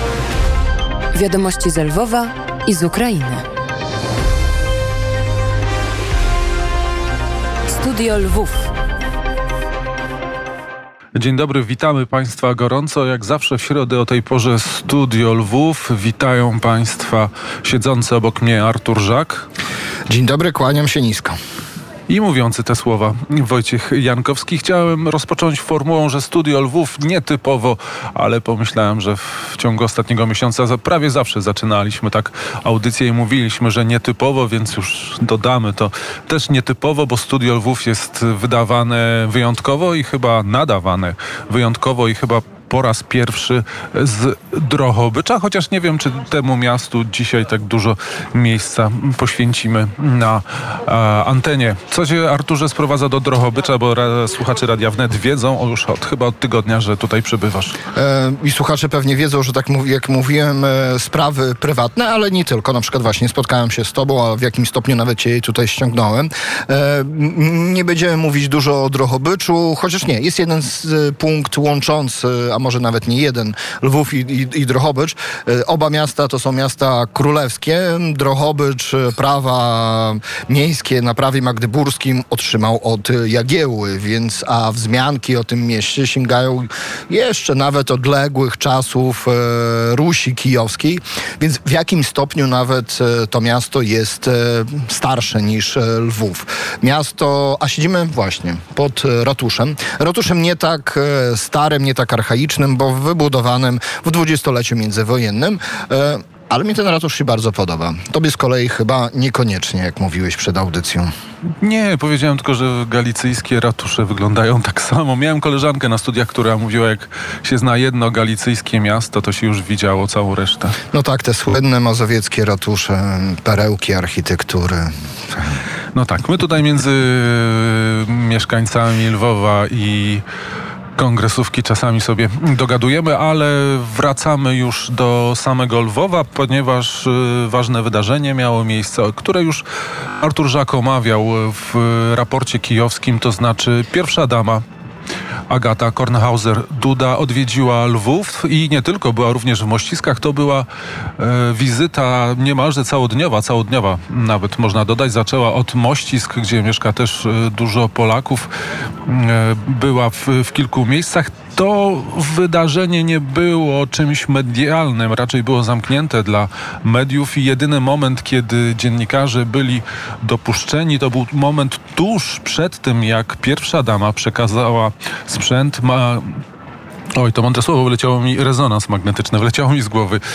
Wiadomości z Lwowa i z Ukrainy. Studio Lwów. Dzień dobry, witamy Państwa gorąco. Jak zawsze w środę o tej porze Studio Lwów. Witają Państwa siedzący obok mnie Artur Żak. Dzień dobry, kłaniam się nisko. I mówiący te słowa Wojciech Jankowski. Chciałem rozpocząć formułą, że Studio Lwów nietypowo, ale pomyślałem, że w ciągu ostatniego miesiąca prawie zawsze zaczynaliśmy tak audycję i mówiliśmy, że nietypowo, więc już dodamy to też nietypowo, bo Studio Lwów jest wydawane wyjątkowo i chyba nadawane wyjątkowo i chyba po raz pierwszy z Drohobycza, chociaż nie wiem, czy temu miastu dzisiaj tak dużo miejsca poświęcimy na e, antenie. Co się, Arturze, sprowadza do Drohobycza, bo ra, słuchacze Radia Wnet wiedzą już od, chyba od tygodnia, że tutaj przybywasz. E, I słuchacze pewnie wiedzą, że tak jak mówiłem, e, sprawy prywatne, ale nie tylko. Na przykład właśnie spotkałem się z tobą, a w jakim stopniu nawet cię tutaj ściągnąłem. E, nie będziemy mówić dużo o Drohobyczu, chociaż nie, jest jeden z, e, punkt łączący może nawet nie jeden, Lwów i, i, i Drohobycz. E, oba miasta to są miasta królewskie. Drohobycz e, prawa miejskie na prawie magdeburskim otrzymał od Jagiełły, więc a wzmianki o tym mieście sięgają jeszcze nawet odległych czasów e, Rusi Kijowskiej, więc w jakim stopniu nawet to miasto jest starsze niż Lwów. Miasto, a siedzimy właśnie pod ratuszem. Ratuszem nie tak starym, nie tak archaicznym, bo wybudowanym w dwudziestoleciu międzywojennym. E, ale mi ten ratusz się bardzo podoba. Tobie z kolei chyba niekoniecznie, jak mówiłeś przed audycją. Nie, powiedziałem tylko, że galicyjskie ratusze wyglądają tak samo. Miałem koleżankę na studiach, która mówiła, jak się zna jedno galicyjskie miasto, to się już widziało całą resztę. No tak, te słynne mazowieckie ratusze, perełki architektury. No tak, my tutaj między mieszkańcami Lwowa i kongresówki czasami sobie dogadujemy, ale wracamy już do samego Lwowa, ponieważ y, ważne wydarzenie miało miejsce, które już Artur Żak omawiał w raporcie kijowskim, to znaczy pierwsza dama Agata Kornhauser-Duda odwiedziła Lwów i nie tylko, była również w Mościskach. To była e, wizyta niemalże całodniowa, całodniowa nawet można dodać. Zaczęła od Mościsk, gdzie mieszka też e, dużo Polaków. E, była w, w kilku miejscach to wydarzenie nie było czymś medialnym, raczej było zamknięte dla mediów i jedyny moment, kiedy dziennikarze byli dopuszczeni, to był moment tuż przed tym, jak pierwsza dama przekazała sprzęt. Ma, Oj, to mądre słowo, wyleciało mi rezonans magnetyczny, wyleciało mi z głowy.